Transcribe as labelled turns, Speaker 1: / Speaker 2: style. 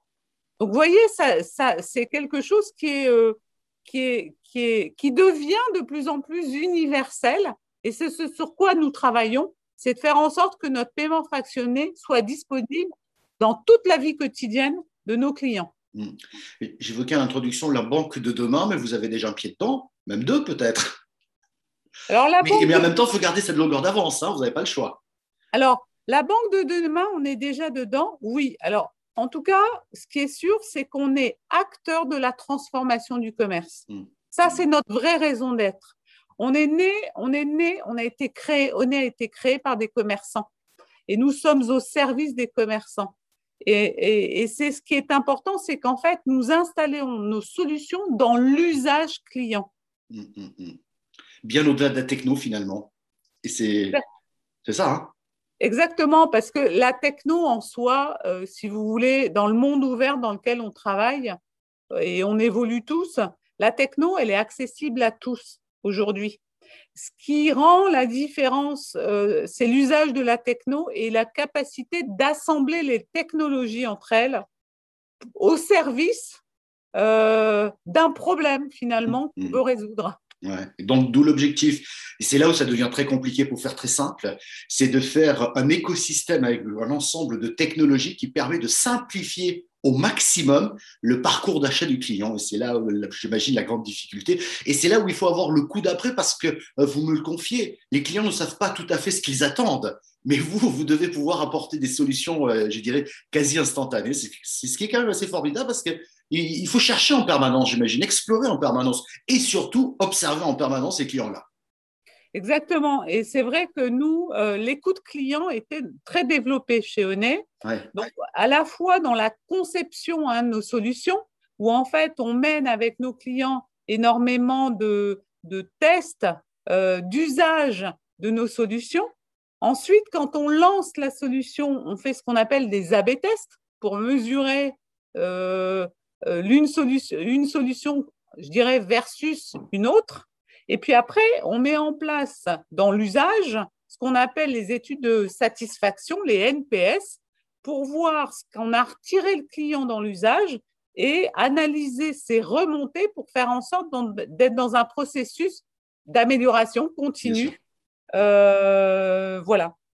Speaker 1: Donc, vous voyez, ça, c'est quelque chose qui, est, euh, qui, est, qui, est, qui devient de plus en plus universel et c'est ce sur quoi nous travaillons, c'est de faire en sorte que notre paiement fractionné soit disponible dans toute la vie quotidienne de nos clients. Hmm.
Speaker 2: J'évoquais à l'introduction la banque de demain, mais vous avez déjà un pied dedans, même deux peut-être. Alors la mais, mais en même temps, il faut garder cette longueur d'avance, hein, vous n'avez pas le choix.
Speaker 1: Alors, la banque de demain, on est déjà dedans, oui. Alors, en tout cas, ce qui est sûr, c'est qu'on est acteur de la transformation du commerce. Hmm. Ça, c'est notre vraie raison d'être. On est né, on est né, on a été créé, on a été créé par des commerçants. Et nous sommes au service des commerçants. Et, c'est ce qui est important, c'est qu'en fait, nous installons nos solutions dans l'usage client. Hum, hum,
Speaker 2: hum. Bien au-delà de la techno, finalement. Et c'est ça. Hein
Speaker 1: Exactement, parce que la techno en soi, euh, si vous voulez, dans le monde ouvert dans lequel on travaille et on évolue tous, la techno, elle est accessible à tous aujourd'hui. Ce qui rend la différence, euh, c'est l'usage de la techno et la capacité d'assembler les technologies entre elles au service euh, d'un problème finalement qu'on mmh. veut résoudre.
Speaker 2: Donc, d'où l'objectif. Et c'est là où ça devient très compliqué pour faire très simple, c'est de faire un écosystème avec un ensemble de technologies qui permet de simplifier au maximum le parcours d'achat du client. Et c'est là, j'imagine, la grande difficulté. Et c'est là où il faut avoir le coup d'après parce que euh, vous me le confiez, les clients ne savent pas tout à fait ce qu'ils attendent. Mais vous, vous devez pouvoir apporter des solutions, euh, je dirais, quasi instantanées. C'est ce qui est quand même assez formidable parce qu'il faut chercher en permanence, j'imagine, explorer en permanence et surtout observer en permanence ces clients-là.
Speaker 1: Exactement. Et c'est vrai que nous, euh, l'écoute client était très développée chez Onet. Donc, à la fois dans la conception hein, de nos solutions, où en fait, on mène avec nos clients énormément de, tests, euh, d'usage de nos solutions. Ensuite, quand on lance la solution, on fait ce qu'on appelle des A-B tests pour mesurer euh, une, solution, une solution, je dirais, versus une autre. Et puis après, on met en place dans l'usage ce qu'on appelle les études de satisfaction, les NPS, pour voir ce qu'on a retiré le client dans l'usage et analyser ses remontées pour faire en sorte d'être dans un processus d'amélioration continue. Euh, voilà.